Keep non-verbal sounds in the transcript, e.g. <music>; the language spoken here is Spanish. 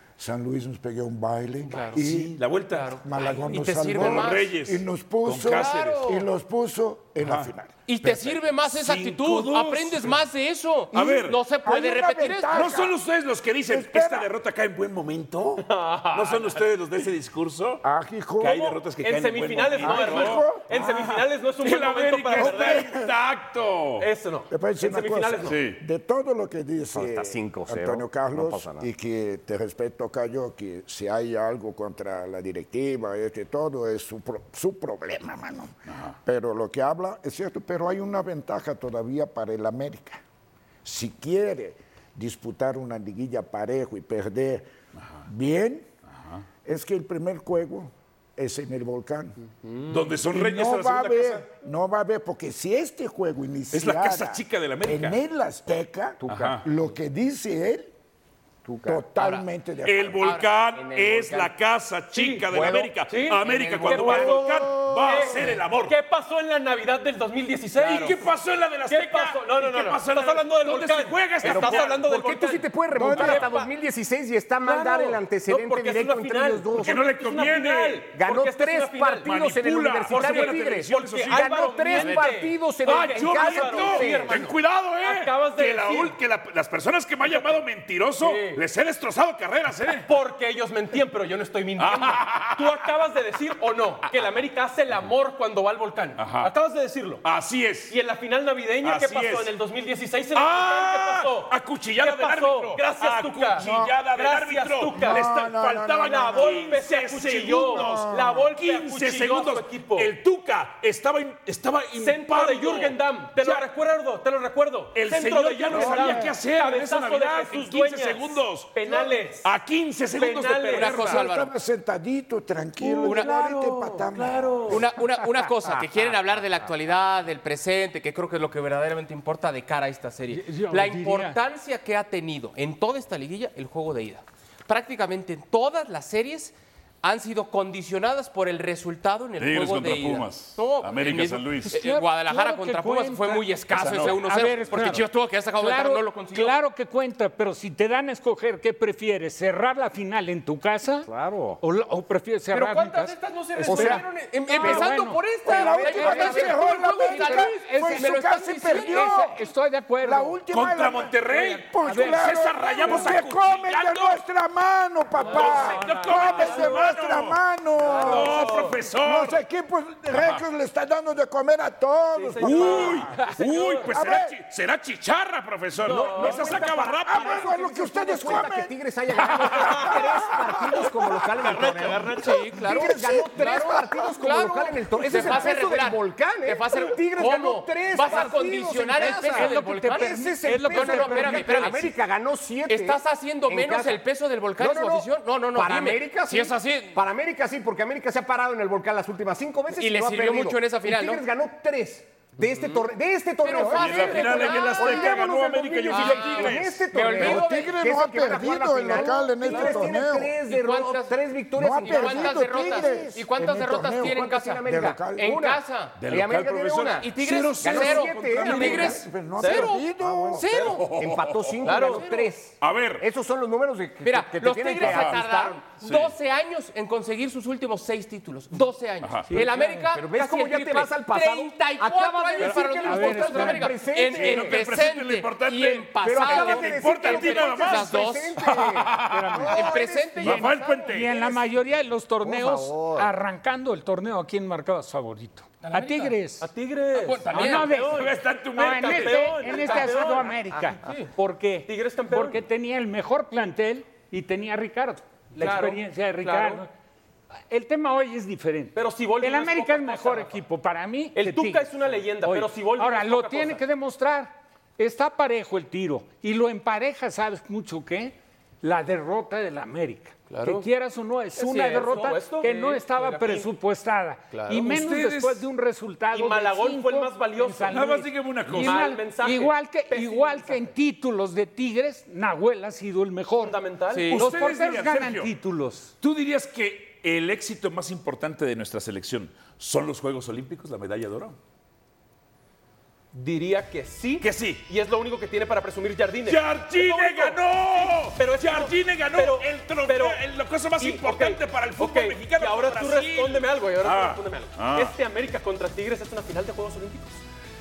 San Luis nos pegó un baile y La vuelta. Malagón Y nos te sirve salvó más. y nos puso Con Cáceres. y los puso en la final. Y te sirve más esa actitud, aprendes más de eso. eh. A ver, no se puede repetir esto. ¿No son ustedes los que dicen esta derrota cae en buen momento? ¿No son ustedes los de ese discurso? Ah, Que hay derrotas que En caen en buen semifinales no, momento. Ah, hermano. En semifinales no es un El buen momento América para está perder. intacto. Eso no. Te puedo decir En una semifinales cosa, no. De todo lo que dice Hasta 5-0, Antonio no Carlos, pasa nada. y que te respeto, Cayo, que si hay algo contra la directiva, este todo, es su, pro- su problema, mano. Pero lo que habla es cierto, pero hay una ventaja todavía para el América. Si quiere disputar una liguilla parejo y perder bien, es que el primer juego es en el volcán. Donde son Y reyes no a la va a segunda haber, casa. No va a haber, porque si este juego iniciara... casa chica del América. En el Azteca, Ajá. lo que dice él, totalmente de acuerdo. El volcán Ahora, en el es volcán. la casa chica de la ¿puedo? América. Sí. En América, el cuando va volcán. al volcán, va a ¿Qué? hacer el amor. ¿Qué pasó en la Navidad del 2016? ¿Y qué pasó en la de la ¿Qué pasó? No, no, no. ¿Qué no. pasó en la Estás hablando del ¿Dónde volcán. se juega esta Estás final? hablando del ¿Por qué volcán. tú sí te puedes remontar ¿Dónde? hasta 2016 y está mal Claro. dar el No, antecedente porque es directo una entre final. ellos dos? Porque no le es una conviene. final. Ganó Porque esta es tres una final. partidos en Manipula. el Por Universitario supuesto, Tigres. televisión, eso sí. Ganó Álvaro, tres miente. partidos en ¡Ah, el en yo casa, miento! Tigres. ¡Ten cuidado, eh! Acabas de que la decir. ul- que la- las personas que me han llamado mentiroso, Sí. les he destrozado carreras, ¿eh? <laughs> Porque ellos mentían, pero yo no estoy mintiendo. <laughs> Tú acabas de decir, o no, que el América hace el amor cuando va al volcán. Ajá. Acabas de decirlo. Así es. Y en la final navideña, ¿qué Así pasó? es. En el 2016, en el ¡Ah! volcán, ¿qué pasó? Acuchillada ¿Qué del pasó? árbitro. Gracias, Tuca. Acuchillada del Gracias, árbitro. Tuca. Le está- No, no, faltaban no, no, La no. 15 Volpe se acuchilló. segundos. La Volpe 15 acuchilló a segundos. su equipo. El Tuca Ah, estaba, in- estaba Centro impávido. de Jürgen Damm, te lo Ya, recuerdo, te lo recuerdo. El Centro señor de ya no Jürgen sabía Damm. qué hacer en esa Cabezazo de Navidad, Jesús en 15 Dueñas. segundos. Penales. A 15 segundos Penales. de Una perderla. Yo cosa, Álvaro. estaba sentadito, tranquilo, Una- y ahorita empatamos. Una, una- una cosa, que quieren hablar de la actualidad, del presente, que creo que es lo que verdaderamente importa de cara a esta serie. Yo- yo la diría- importancia que ha tenido en toda esta liguilla el juego de ida. Prácticamente en todas las series han sido condicionadas por el resultado en el Tigres juego contra de ida. Pumas, No, América, el mismo- San Luis. eh, Claro, Guadalajara claro que contra Pumas fue cuenta. muy escaso Esa no. ese A 1-0, ver, porque espera. Chivas tuvo que haber sacado de claro, entrar, no lo consiguió. Claro que cuenta, pero si te dan a escoger qué prefieres, cerrar la final en tu casa Claro. o, la- o prefieres cerrar Pero en ¿cuántas de casa? estas no se O sea, resolvieron? Em- Ah, empezando bueno. por Oye, esta. la La última vez importancia que que jugó tuvo el el juego de América San Luis, fue en me lo su estás casa y diciendo. perdió. Ese- estoy de acuerdo. La última Contra la- Monterrey. Pues A ver, claro, César Rayamos porque comen de acuchillando. nuestra mano, papá. No, no, no, comen no, de no, nuestra no. mano. No, profesor. Los equipos récords le están dando de comer a todos, papá. Uy, uy, pues A será, ver. chi- será chicharra, profesor. No, esa saca Ah, barrapa. bueno, lo que ustedes cuenta que comen. Tigres haya ganado tres partidos como local <laughs> en el torneo. Sí, claro. Tigres ganó tres Claro, partidos como claro. local en el torneo. Ese Te es el vas a peso del regular. volcán, ¿eh? Te vas a- Tigres ¿Cómo? ganó tres Vas a partidos condicionar en el casa. peso Es del lo que te volcán. permite. Ese es el Es lo que- peso no, del no, espérame, volcán. espérame. América ganó siete. Estás haciendo en menos casa. el peso del volcán en su afición. No, no, no, Para dime. América sí. Si es así- Para América sí, porque América se ha parado en el volcán las últimas cinco veces. Y le lo ha sirvió perdido. mucho en esa Y final, ¿no? Tigres ganó tres. De este torneo, de este torneo. fácil, ¿eh? Y en la final en el Azteca Olvidémonos ganó del América y 2016. yo En fui Tigres. este Me torneo. olvido de- Tigres que no es ha el que van a jugar la perdido el final. local en este Tigres tiene torneo. tres ¿Y derrotas, cuántas- tres victorias. No ha en ¿Y casa. cuántas perdido derrotas? Tigres ¿Y cuántas en el derrotas torneo? tiene en ¿Cuántas casa? tiene América? De local. En Una. casa. De local, América tiene profesor. una. Y Tigres Cero, cero. cero. Siete, ¿eh? Y Tigres Pero no ha cero. perdido. Ah, bueno. Cero. Empató cinco, Claro. ganó tres. A ver. Esos son los números de- que, Mira, que te los tienen Tigres que se ajustar. tardaron 12 años en conseguir sus últimos 6 títulos. 12 años. Ajá. Sí, el América. Pero ves casi cómo el ya te triple. vas al pasado. 34 Acabas de decir que años para los últimos lo títulos importante de América. es el presente. En, en Lo que el presente es lo presente importante. y en Pero pasado. acabas de te decir importa que a lo ti nada importante es más. el Las dos. <laughs> presente. En presente y en Rafael Y en Puente. la mayoría de los torneos, favor. arrancando el torneo, ¿a quién marcabas favorito? A Tigres. A Ah, Tigres. bueno, No, también. no, de- Ahí está en tu no, en meta, este, campeón, en este campeón. asado América. ¿Por qué? Tigres campeón. Porque tenía el mejor plantel y tenía a Ricardo. La Claro, experiencia de claro. Ricardo. El tema hoy es diferente. Pero Siboldi El no es América poca es mejor cosa, Rafa. equipo para mí. El que Tuca Tigres. es una leyenda, pero Siboldi no Ahora, es lo poca tiene cosa. que demostrar. Está parejo el tiro. Y lo empareja, ¿sabes mucho qué? La derrota del América. Que quieras o no, es, Es una cierto, derrota esto. que no Sí, estaba Serafín. presupuestada. Y menos Ustedes- después de un resultado. Y de Malagón cinco fue el más valioso. en San Nada más Luis. dígame una cosa. Y Mal mal- mensaje. Igual, que, Pésimo igual que mensaje. en títulos de Tigres, Nahuel ha sido el mejor. Fundamental. Sí. Los Ustedes porteros dirían, ganan Sergio. títulos. ¿Tú dirías que el éxito más importante de nuestra selección son los Juegos Olímpicos, la medalla de oro? Diría que sí. Que sí. Y es lo único que tiene para presumir Jardine. ¡Jardine Es lo único. ganó! Sí, pero es que no- ¡Jardine ganó el trofeo, el- la cosa más importante para el fútbol ok, mexicano Y ahora con tú Brasil. respóndeme algo, y ahora Ah, tú respóndeme algo. ah. Este América contra Tigres es una final de Juegos Olímpicos.